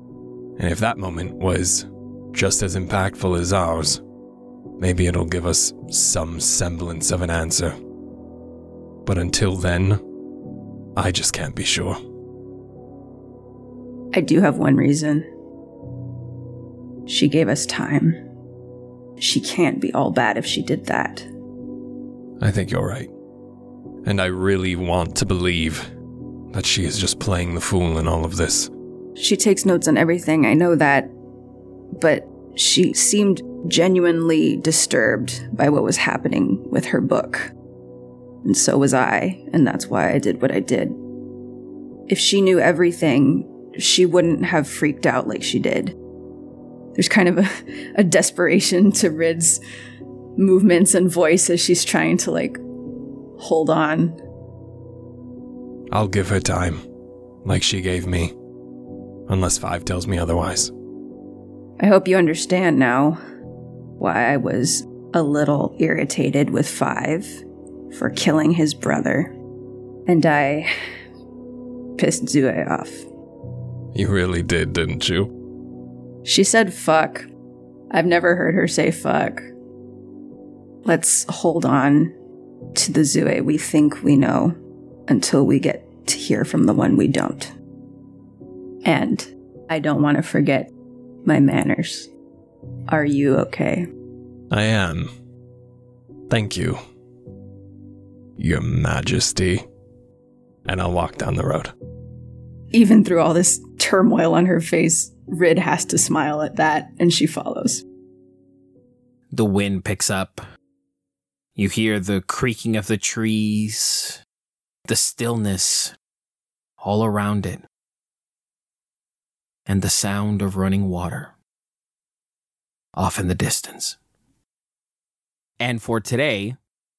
And if that moment was just as impactful as ours, maybe it'll give us some semblance of an answer. But until then, I just can't be sure. I do have one reason. She gave us time. She can't be all bad if she did that. I think you're right. And I really want to believe that she is just playing the fool in all of this. She takes notes on everything, I know that. But she seemed genuinely disturbed by what was happening with her book. And so was I, and that's why I did what I did. If she knew everything, she wouldn't have freaked out like she did. There's kind of a, a desperation to Rid's movements and voice as she's trying to, like, hold on. I'll give her time, like she gave me. Unless Five tells me otherwise. I hope you understand now why I was a little irritated with Five for killing his brother. And I pissed Zue off. You really did, didn't you? She said fuck. I've never heard her say fuck. Let's hold on to the Zue we think we know until we get to hear from the one we don't. And I don't want to forget my manners. Are you okay? I am. Thank you, Your Majesty. And I'll walk down the road. Even through all this turmoil on her face, Rid has to smile at that, and she follows. The wind picks up. You hear the creaking of the trees, the stillness all around it, and the sound of running water off in the distance. And for today,